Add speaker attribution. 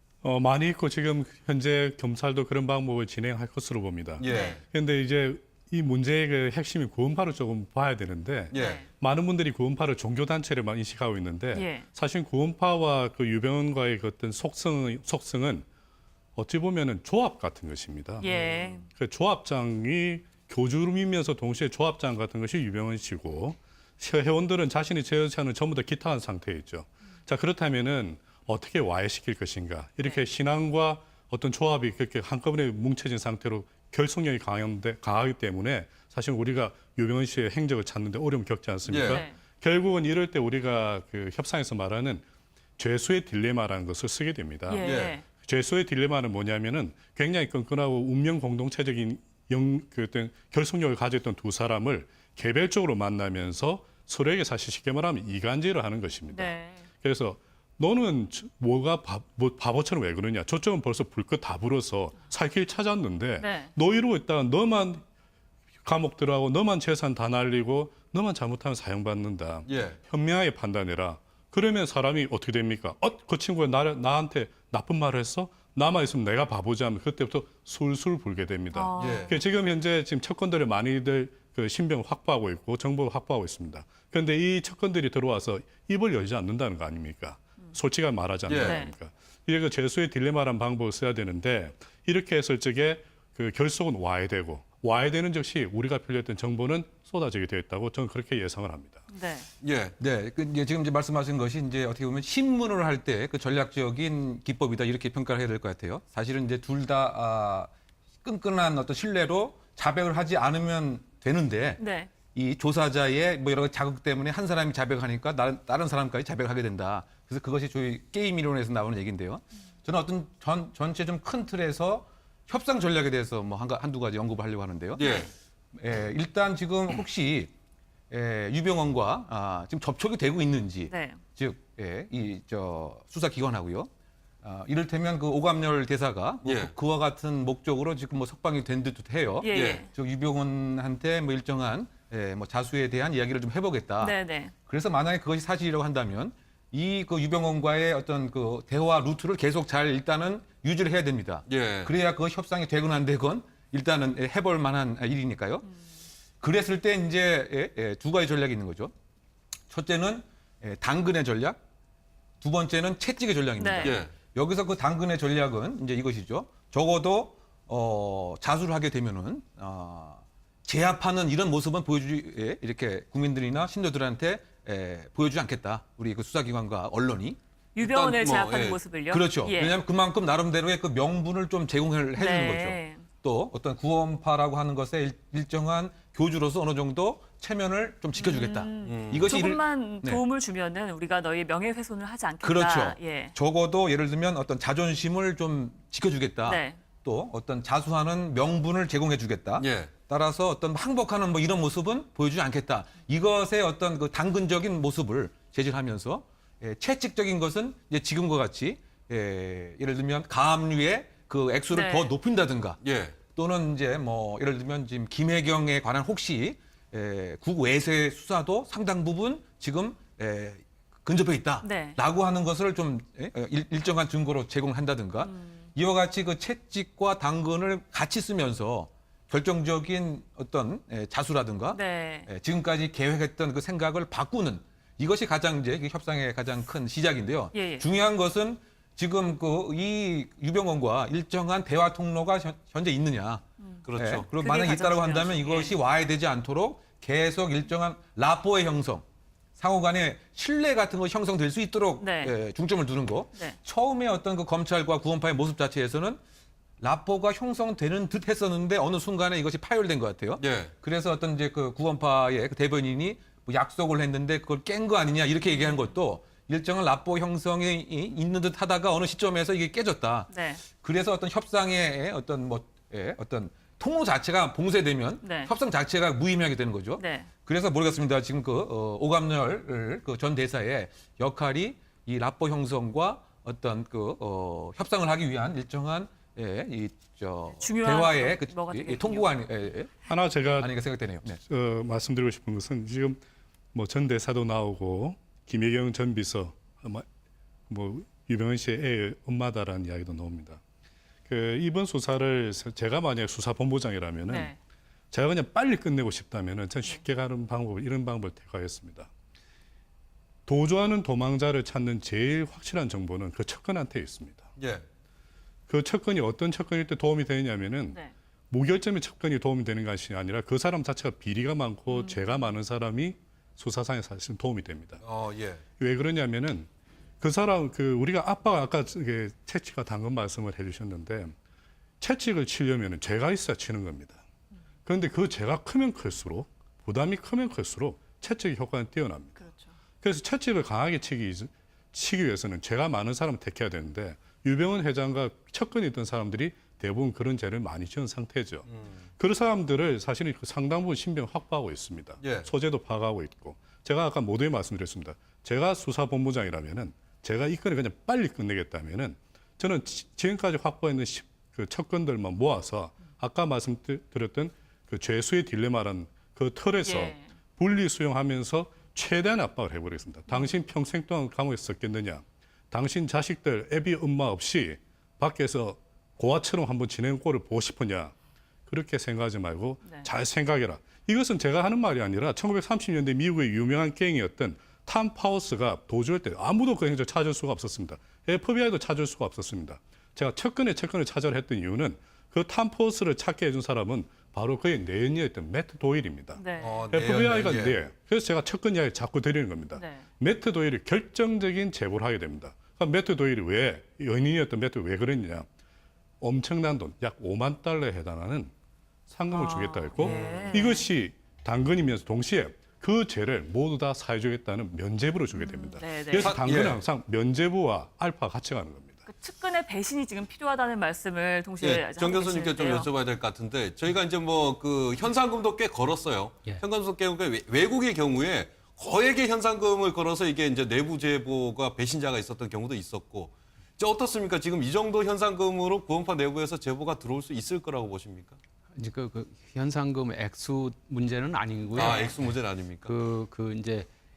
Speaker 1: 어, 많이 있고 지금 현재 검찰도 그런 방법을 진행할 것으로 봅니다.
Speaker 2: 예.
Speaker 1: 그런데 이제 이 문제의 그 핵심이 구원파를 조금 봐야 되는데
Speaker 2: 예.
Speaker 3: 네.
Speaker 1: 많은 분들이 구원파를 종교 단체로만 인식하고 있는데
Speaker 3: 예.
Speaker 1: 사실 구원파와 그 유병원과의 그 어떤 속성 속성은 어찌 보면은 조합 같은 것입니다.
Speaker 3: 예.
Speaker 1: 그 조합장이 교주이면서 동시에 조합장 같은 것이 유병헌 씨고 회원들은 자신의 재산을 전부 다 기타한 상태에 있죠. 자 그렇다면은 어떻게 와해시킬 것인가? 이렇게 신앙과 어떤 조합이 그렇게 한꺼번에 뭉쳐진 상태로 결속력이 강한데 강하기 때문에 사실 우리가 유병헌 씨의 행적을 찾는데 어려움 겪지 않습니까?
Speaker 3: 네.
Speaker 1: 결국은 이럴 때 우리가 그 협상에서 말하는 죄수의 딜레마라는 것을 쓰게 됩니다.
Speaker 3: 예.
Speaker 2: 예.
Speaker 1: 죄수의 딜레마는 뭐냐면은 굉장히 끈끈하고 운명 공동체적인 영, 그 어떤 결속력을 가졌던 두 사람을 개별적으로 만나면서 서로에게 사실 쉽게 말하면 이간질을 하는 것입니다.
Speaker 3: 네.
Speaker 1: 그래서 너는 저- 뭐가 바, 뭐 바보처럼 왜 그러냐? 저쪽은 벌써 불꽃 다 불어서 살 길 찾았는데
Speaker 3: 네.
Speaker 1: 너 이러고 있다가 너만 감옥 들어가고 너만 재산 다 날리고 너만 잘못하면 사형받는다.
Speaker 2: 예.
Speaker 1: 현명하게 판단해라. 그러면 사람이 어떻게 됩니까? 어, 그 친구가 나, 나한테 나쁜 말을 했어? 나만 있으면 내가 바보지 하면 그때부터 술술 불게 됩니다.
Speaker 3: 어.
Speaker 2: 예.
Speaker 1: 그 지금 현재 지금 채권들을 많이들 그 신병을 확보하고 있고 정보를 확보하고 있습니다. 그런데 이 채권들이 들어와서 입을 열지 않는다는 거 아닙니까? 솔직하게 말하지 않는다는
Speaker 2: 예.
Speaker 3: 네.
Speaker 1: 겁니까? 이게 그 재수의 딜레마라는 방법을 써야 되는데 이렇게 했을 적에 그 결속은 와야 되고 와야 되는 즉시 우리가 필요했던 정보는 쏟아지게 되어 있다고 저는 그렇게 예상을 합니다.
Speaker 3: 네.
Speaker 2: 예.
Speaker 4: 네, 그 이제 지금 이제 말씀하신 것이 이제 어떻게 보면 신문을 할 때 그 전략적인 기법이다 이렇게 평가를 해야 될 것 같아요. 사실은 이제 둘다 아, 끈끈한 어떤 신뢰로 자백을 하지 않으면 되는데
Speaker 3: 네.
Speaker 4: 이 조사자의 뭐 여러 가지 자극 때문에 한 사람이 자백하니까 다른, 다른 사람까지 자백하게 된다. 그래서 그것이 저희 게임 이론에서 나오는 얘기인데요. 저는 어떤 전, 전체 좀 큰 틀에서 협상 전략에 대해서 뭐 한, 한두 가지 언급을 하려고 하는데요.
Speaker 2: 예.
Speaker 4: 예, 일단 지금 혹시 예, 유병원과 아, 지금 접촉이 되고 있는지
Speaker 3: 네.
Speaker 4: 즉, 예, 이, 저, 수사기관하고요. 아, 이를테면 그 오감열 대사가 뭐
Speaker 2: 예.
Speaker 4: 그와 같은 목적으로 지금 뭐 석방이 된 듯 해요.
Speaker 3: 예.
Speaker 2: 예.
Speaker 3: 예.
Speaker 4: 저 유병원한테 뭐 일정한 예, 뭐 자수에 대한 이야기를 좀 해보겠다.
Speaker 3: 네, 네.
Speaker 4: 그래서 만약에 그것이 사실이라고 한다면 이 그 유병원과의 어떤 그 대화 루트를 계속 잘 일단은 유지를 해야 됩니다.
Speaker 2: 예.
Speaker 4: 그래야 그 협상이 되건 안 되건 일단은 해볼 만한 일이니까요. 그랬을 때 이제 예, 예, 두 가지 전략이 있는 거죠. 첫째는 예, 당근의 전략, 두 번째는 채찍의 전략입니다.
Speaker 3: 네.
Speaker 2: 예.
Speaker 4: 여기서 그 당근의 전략은 이제 이것이죠. 적어도 어, 자수를 하게 되면은 어, 제압하는 이런 모습은 보여주지 예, 이렇게 국민들이나 신도들한테 예, 보여주지 않겠다. 우리 그 수사기관과 언론이
Speaker 3: 유병원을
Speaker 2: 일단 뭐,
Speaker 3: 제압하는
Speaker 2: 예.
Speaker 3: 모습을요.
Speaker 4: 그렇죠.
Speaker 3: 예.
Speaker 4: 왜냐하면 그만큼 나름대로의 그 명분을 좀 제공을 해주는 거죠.
Speaker 3: 네.
Speaker 4: 또 어떤 구원파라고 하는 것에 일- 일정한 교주로서 어느 정도 체면을 좀 지켜주겠다. 이것이 이를-
Speaker 3: 조금만
Speaker 4: 네.
Speaker 3: 도움을 주면은 우리가 너희 명예훼손을 하지 않겠다.
Speaker 4: 그렇죠.
Speaker 3: 예.
Speaker 4: 적어도 예를 들면 어떤 자존심을 좀 지켜주겠다.
Speaker 3: 네.
Speaker 4: 또 어떤 자수하는 명분을 제공해주겠다.
Speaker 2: 예.
Speaker 4: 따라서 어떤 항복하는 뭐 이런 모습은 보여주지 않겠다. 이것의 어떤 그 당근적인 모습을 제시하면서 예, 채찍적인 것은 이제 지금과 같이 예, 예를 들면 가압류의 그 액수를
Speaker 3: 네.
Speaker 4: 더 높인다든가
Speaker 2: 예.
Speaker 4: 또는 이제 뭐 예를 들면 지금 김혜경에 관한 혹시 에, 국외세 수사도 상당 부분 지금 에, 근접해 있다라고
Speaker 3: 네.
Speaker 4: 하는 것을 좀 에, 어, 일, 일정한 증거로 제공한다든가
Speaker 3: 음.
Speaker 4: 이와 같이 그 채찍과 당근을 같이 쓰면서 결정적인 어떤 에, 자수라든가
Speaker 3: 네.
Speaker 4: 에, 지금까지 계획했던 그 생각을 바꾸는 이것이 가장 이제 그 협상의 가장 큰 시작인데요.
Speaker 3: 예, 예.
Speaker 4: 중요한 것은 지금 그 이 유병원과 일정한 대화 통로가 현- 현재 있느냐.
Speaker 2: 그렇죠.
Speaker 4: 예, 그리고 만약 있다고 한다면. 이것이 와야 되지 않도록 계속 일정한 라포의 형성, 상호 간의 신뢰 같은 것이 형성될 수 있도록
Speaker 3: 네.
Speaker 4: 예, 중점을 두는 거.
Speaker 3: 네.
Speaker 4: 처음에 어떤 그 검찰과 구원파의 모습 자체에서는 라포가 형성되는 듯 했었는데 어느 순간에 이것이 파열된 것 같아요.
Speaker 2: 예.
Speaker 4: 그래서 어떤 이제 그 구원파의 그 대변인이 뭐 약속을 했는데 그걸 깬 거 아니냐 이렇게 얘기한 것도 일정한 라포 형성이 이- 있는 듯 하다가 어느 시점에서 이게 깨졌다.
Speaker 3: 네.
Speaker 4: 그래서 어떤 협상의 어떤 뭐 예, 어떤 통로 자체가 봉쇄되면
Speaker 3: 네.
Speaker 4: 협상 자체가 무의미하게 되는 거죠.
Speaker 3: 네.
Speaker 4: 그래서 모르겠습니다. 지금 그 어, 오감열 그 전 대사의 역할이 이 라포 형성과 어떤 그 어, 협상을 하기 위한 일정한 예, 이저
Speaker 3: 중요한
Speaker 4: 대화의 그
Speaker 3: 뭐가 되겠군요.
Speaker 4: 통보가 아니, 예, 예,
Speaker 1: 하나 제가
Speaker 4: 아닌가 생각되네요. 네.
Speaker 1: 어, 말씀드리고 싶은 것은 지금 뭐 전 대사도 나오고 김혜경 전 비서 아마 뭐 유병헌 씨의 애 엄마다라는 이야기도 나옵니다. 그 이번 수사를 제가 만약 수사본부장이라면은
Speaker 3: 네.
Speaker 1: 제가 그냥 빨리 끝내고 싶다면은 전 쉽게 가는 방법을 이런 방법을 택하겠습니다. 도주하는 도망자를 찾는 제일 확실한 정보는 그 척근한테 있습니다.
Speaker 2: 예.
Speaker 1: 그 척근이 어떤 척근일 때 도움이 되느냐면은
Speaker 3: 네.
Speaker 1: 무결점의 척근이 도움이 되는 것이 아니라 그 사람 자체가 비리가 많고 죄가 많은 사람이 수사상에 사실 도움이 됩니다.
Speaker 2: 어, 예.
Speaker 1: 왜 그러냐면은 그 사람 그 우리가 아빠가 아까 이게 채찍과 당근 말씀을 해주셨는데 채찍을 치려면은 죄가 있어야 치는 겁니다. 그런데 그 죄가 크면 클수록 부담이 크면 클수록 채찍의 효과는 뛰어납니다.
Speaker 3: 그렇죠.
Speaker 1: 그래서 채찍을 강하게 치기, 치기 위해서는 죄가 많은 사람을 택해야 되는데 유병헌 회장과 척근이 있던 사람들이 대부분 그런 죄를 많이 지은 상태죠.
Speaker 2: 음.
Speaker 1: 그런 사람들을 사실은 그 상당 부분 신병 확보하고 있습니다.
Speaker 2: 예.
Speaker 1: 소재도 파악하고 있고 제가 아까 모두에 말씀드렸습니다. 제가 수사본부장이라면은 제가 이 건을 그냥 빨리 끝내겠다면은 저는 지- 지금까지 확보했는 시- 그 척건들만 모아서 아까 말씀드렸던 그 죄수의 딜레마라는 그 틀에서
Speaker 3: 예.
Speaker 1: 분리 수용하면서 최대한 압박을 해버리겠습니다. 당신 평생 동안 감옥에 썼겠느냐? 당신 자식들 애비 엄마 없이 밖에서 고아처럼 한번 지내는 꼴을 보고 싶으냐? 그렇게 생각하지 말고
Speaker 3: 네.
Speaker 1: 잘 생각해라. 이것은 제가 하는 말이 아니라 1930년대 미국의 유명한 갱이었던 탐 파우스가 도주할 때 아무도 그 행적 찾을 수가 없었습니다. FBI도 찾을 수가 없었습니다. 제가 첫건에 첫건을 찾아라 했던 이유는 그 탐 파우스를 찾게 해준 사람은 바로 그의 내연이었던 매트 도일입니다.
Speaker 3: 네.
Speaker 2: 어,
Speaker 1: FBI가
Speaker 2: 네, 예.
Speaker 1: 네. 그래서 제가 첫건 이야기 자꾸 드리는 겁니다.
Speaker 3: 네.
Speaker 1: 매트 도일이 결정적인 제보를 하게 됩니다. 그럼 매트 도일이 왜 연인이었던 매트 왜 그랬냐? 엄청난 돈, 약 5만 달러에 해당하는 상금을
Speaker 3: 아,
Speaker 1: 주겠다 했고
Speaker 3: 예.
Speaker 1: 이것이 당근이면서 동시에 그 죄를 모두 다 사해주겠다는 면죄부를 주게 됩니다.
Speaker 3: 네, 네.
Speaker 1: 그래서
Speaker 2: 사-
Speaker 1: 당근은
Speaker 2: 예.
Speaker 1: 항상 면죄부와 알파가 같이 가는 겁니다.
Speaker 3: 그 측근의 배신이 지금 필요하다는 말씀을 동시에
Speaker 2: 예, 정 교수님께 좀. 여쭤봐야 될 것 같은데 저희가 이제 뭐 그 현상금도 꽤 걸었어요.
Speaker 5: 예.
Speaker 2: 걸었고 외- 외국의 경우에 거액의 현상금을 걸어서 이게 이제 내부 제보가 배신자가 있었던 경우도 있었고 이제 어떻습니까? 지금 이 정도 현상금으로 구원파 내부에서 제보가 들어올 수 있을 거라고 보십니까?
Speaker 5: 이제 그, 그 현상금 액수 문제는 아니고요.
Speaker 2: 아, 액수 문제는 아닙니까?
Speaker 5: 그, 그 이제